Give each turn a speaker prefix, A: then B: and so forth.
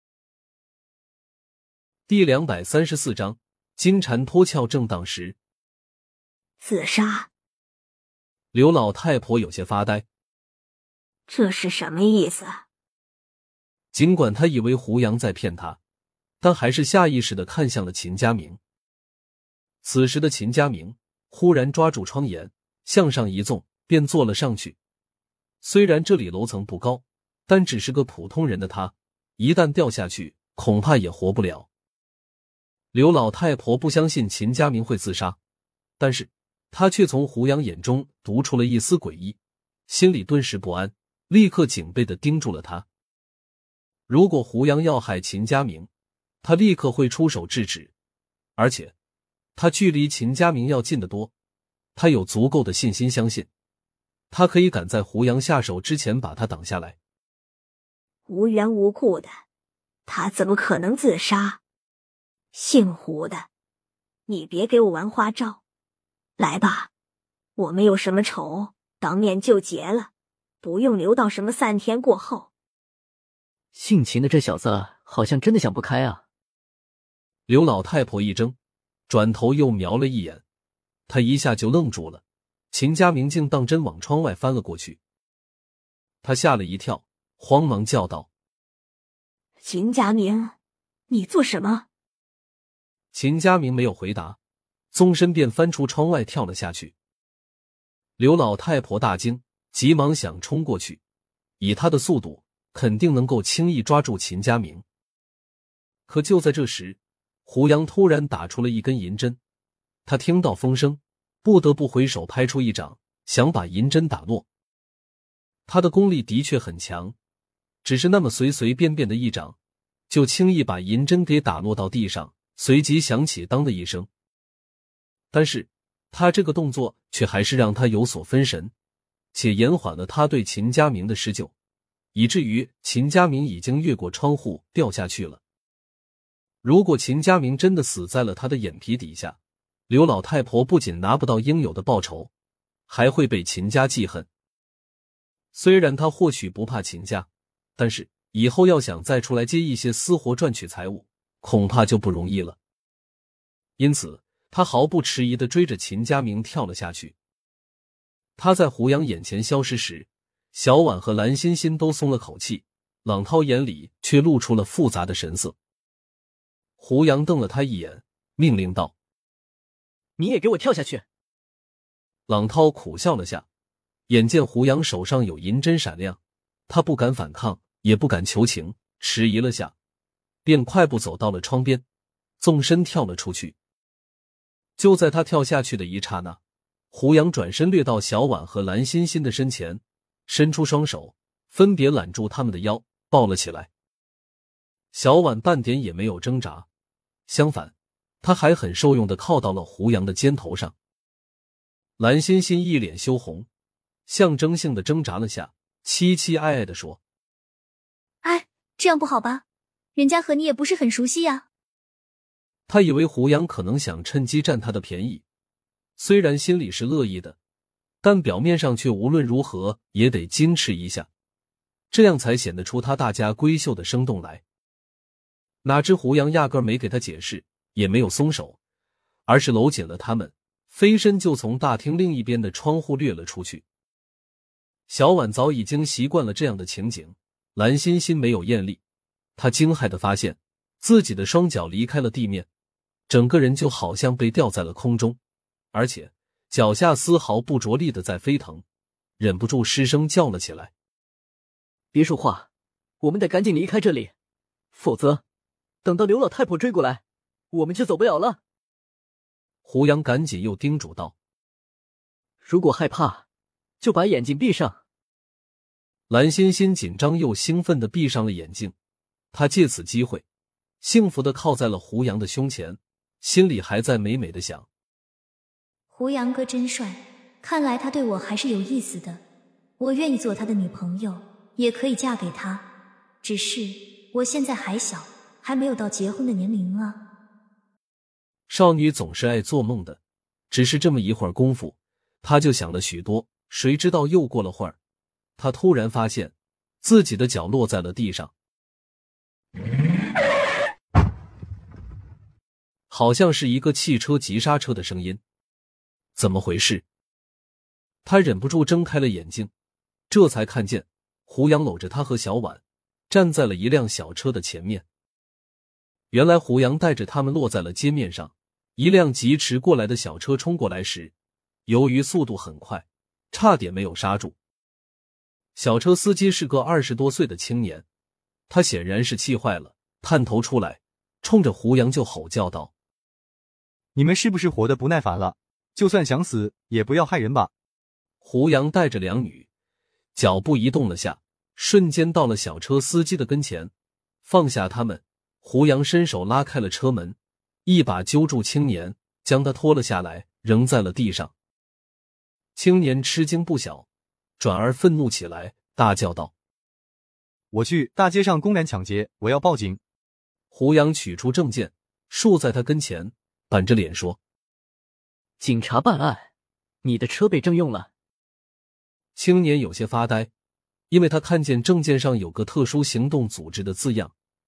A: 第两百三十四章：金蝉脱壳。正当时，
B: 自杀。
A: 刘老太婆有些发呆，
B: 这是什么意思？
A: 尽管他以为胡杨在骗他，但还是下意识的看向了秦家明。此时的秦家明忽然抓住窗沿。向上一纵，便坐了上去。虽然这里楼层不高，但只是个普通人的他，一旦掉下去，恐怕也活不了。刘老太婆不相信秦家明会自杀，但是她却从胡杨眼中读出了一丝诡异，心里顿时不安，立刻警备的盯住了他。如果胡杨要害秦家明，他立刻会出手制止，而且他距离秦家明要近得多。他有足够的信心，相信他可以赶在胡杨下手之前把他挡下来。
B: 无缘无故的，他怎么可能自杀？姓胡的，你别给我玩花招！来吧，我们有什么仇，当面就结了，不用留到什么三天过后。
C: 姓秦的这小子好像真的想不开啊！
A: 刘老太婆一怔，转头又瞄了一眼。他一下就愣住了，秦家明竟当真往窗外翻了过去。他吓了一跳，慌忙叫道：“
B: 秦家明，你做什么？”
A: 秦家明没有回答，纵身便翻出窗外跳了下去。刘老太婆大惊，急忙想冲过去，以她的速度，肯定能够轻易抓住秦家明。可就在这时，胡杨突然打出了一根银针。他听到风声，不得不回手拍出一掌，想把银针打落。他的功力的确很强，只是那么随随便便的一掌，就轻易把银针给打落到地上，随即响起“当”的一声。但是他这个动作却还是让他有所分神，且延缓了他对秦家明的施救，以至于秦家明已经越过窗户掉下去了。如果秦家明真的死在了他的眼皮底下，刘老太婆不仅拿不到应有的报酬，还会被秦家记恨。虽然他或许不怕秦家，但是以后要想再出来接一些私活赚取财物，恐怕就不容易了。因此，他毫不迟疑的追着秦家明跳了下去。他在胡杨眼前消失时，小婉和蓝欣欣都松了口气，冷涛眼里却露出了复杂的神色。胡杨瞪了他一眼，命令道。
C: 你也给我跳下去！
A: 朗涛苦笑了下，眼见胡杨手上有银针闪亮，他不敢反抗，也不敢求情，迟疑了下，便快步走到了窗边，纵身跳了出去。就在他跳下去的一刹那，胡杨转身掠到小婉和蓝欣欣的身前，伸出双手，分别揽住他们的腰，抱了起来。小婉半点也没有挣扎，相反。他还很受用的靠到了胡杨的肩头上，蓝欣欣一脸羞红，象征性的挣扎了下，凄凄哀哀的说：“
D: 哎，这样不好吧？人家和你也不是很熟悉呀。”
A: 他以为胡杨可能想趁机占他的便宜，虽然心里是乐意的，但表面上却无论如何也得矜持一下，这样才显得出他大家闺秀的生动来。哪知胡杨压根没给他解释。也没有松手，而是搂紧了他们，飞身就从大厅另一边的窗户掠了出去。小婉早已经习惯了这样的情景，蓝欣欣没有艳丽，她惊骇的发现自己的双脚离开了地面，整个人就好像被吊在了空中，而且脚下丝毫不着力的在飞腾，忍不住失声叫了起来：“
C: 别说话，我们得赶紧离开这里，否则等到刘老太婆追过来。”我们就走不了了。
A: 胡杨赶紧又叮嘱道：“
C: 如果害怕，就把眼睛闭上。”
A: 蓝欣欣紧张又兴奋的闭上了眼睛，她借此机会，幸福的靠在了胡杨的胸前，心里还在美美的想：“
D: 胡杨哥真帅，看来他对我还是有意思的，我愿意做他的女朋友，也可以嫁给他。只是我现在还小，还没有到结婚的年龄啊。”
A: 少女总是爱做梦的，只是这么一会儿功夫，她就想了许多，谁知道又过了会儿，她突然发现自己的脚落在了地上，好像是一个汽车急刹车的声音。怎么回事？他忍不住睁开了眼睛，这才看见胡杨搂着他和小婉站在了一辆小车的前面。原来胡杨带着他们落在了街面上，一辆疾驰过来的小车冲过来时，由于速度很快。差点没有刹住。小车司机是个二十多岁的青年，他显然是气坏了，探头出来，冲着胡杨就吼叫道：“
E: 你们是不是活得不耐烦了？就算想死，也不要害人吧！”
A: 胡杨带着两女，脚步移动了下，瞬间到了小车司机的跟前，放下他们。胡杨伸手拉开了车门，一把揪住青年，将他拖了下来，扔在了地上。青年吃惊不小，转而愤怒起来，大叫道：“
E: 我去大街上公然抢劫，我要报警！”
A: 胡杨取出证件，竖在他跟前，板着脸说：“
C: 警察办案，你的车被征用了。”
A: 青年有些发呆，因为他看见证件上有个“特殊行动组织”的字样，